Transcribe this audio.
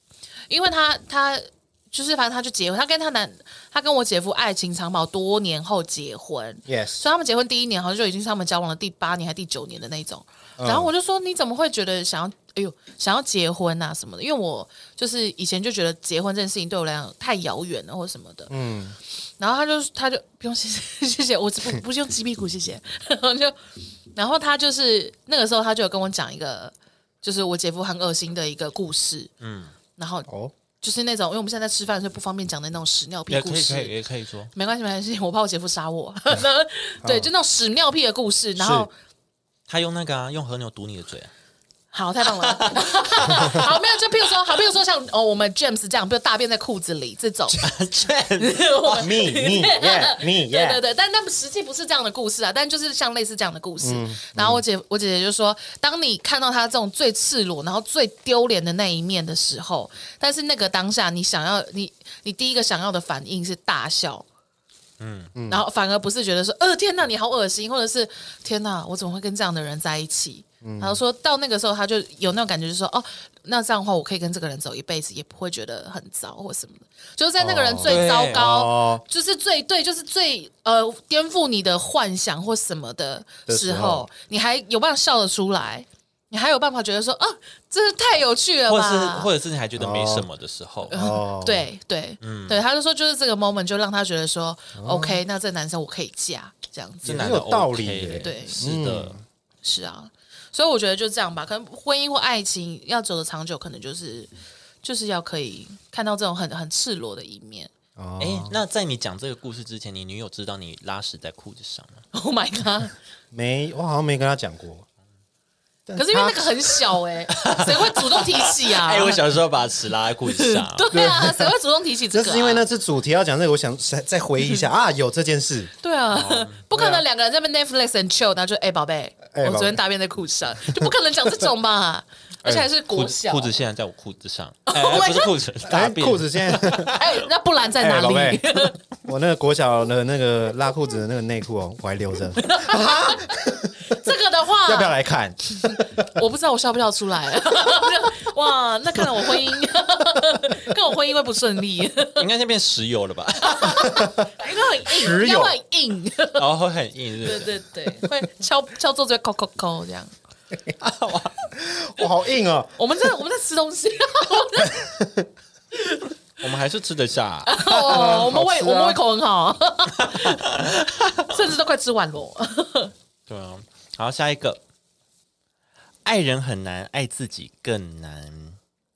因为他他就是反正他就结婚，他跟他男他跟我姐夫爱情长跑多年后结婚， ，yes，所以他们结婚第一年好像就已经是他们交往的第八年还第九年的那一种。嗯然后我就说你怎么会觉得想要哎呦想要结婚啊什么的？因为我就是以前就觉得结婚这件事情对我来讲太遥远了或什么的。嗯。然后他就他就不用 谢谢谢谢，我只不不是用鸡屁股谢谢。然后就然后他就是那个时候他就有跟我讲一个就是我姐夫很恶心的一个故事。嗯。然后哦，就是那种因为我们现在在吃饭所以不方便讲的那种屎尿屁也故可以事。可以也可以说，没关系，没关系，我 怕我姐夫杀我。对，就那种屎尿屁的故事。然后他用那个啊，用和牛堵你的嘴啊，好，太棒了。好，没有，就譬如说，好，譬如说像哦，我们 James 这样，比如大便在裤子里这种。 我们 me me yeah me 对对 yeah，对，但但实际不是这样的故事啊，但就是像类似这样的故事。然后我姐我姐姐就说，当你看到他这种最赤裸，然后最丢脸的那一面的时候，但是那个当下你想要你你第一个想要的反应是大笑。嗯，然后反而不是觉得说，呃，天哪，你好恶心，或者是天哪，我怎么会跟这样的人在一起？然后说到那个时候，他就有那种感觉，就是说，哦，那这样的话，我可以跟这个人走一辈子，也不会觉得很糟或什么的。就是在那个人最对糟糕、哦，就是最对，就是最呃颠覆你的幻想或什么的的时时候候，你还有办法笑得出来，你还有办法觉得说啊，这太有趣了或者是吧？或者是你还觉得没什么的时候，哦，对对，嗯对，他就说就是这个 moment 就让他觉得说、OK，那哦这男生我可以嫁这样这子，男也的有道 OK 理耶对是的，是啊，所以我觉得就这样吧，可能婚姻或爱情要走的长久，可能就是就是要可以看到这种很很赤裸的一面。哦哎，那在你讲这个故事之前，你女友知道你拉屎在裤子上吗？ Oh my god！没，我好像没跟他讲过。可是因为那个很小哎、 谁会主动提起啊？，哎，我小时候把屎拉在裤子上 对啊，谁会主动提起这这个、啊？是因为那次主题要讲这个，我想再 再回忆一下啊，有这件事，对啊，不可能两个人在那边 Netflix and chill，然后就哎宝贝，哎我老昨天大便在裤子上， 就不可能讲这种吧？而且还是哎裤国子小裤子现在在我裤子上， 哎，不是 裤子，大哎便裤子现在，哎，那不然在哎，哪老里？妹，我那个国小的那个拉裤子的那个内裤哦，我还 留着， 这个的话，要不要来看？我不知道我笑不笑出来。 哇，那看来我婚 姻，看我婚姻会不顺 利，应应该先变石油了 吧？该很硬，石应该油会很硬。 然后会哦很硬，是不对是？对对，会敲敲桌子会扣扣扣这样。我好硬哦，我们在我们在吃东西，我们还是吃得下啊，哦，我们胃、好吃啊我们胃口很好，甚至都快吃完了。对啊。好，下一个，爱人很难，爱自己更难。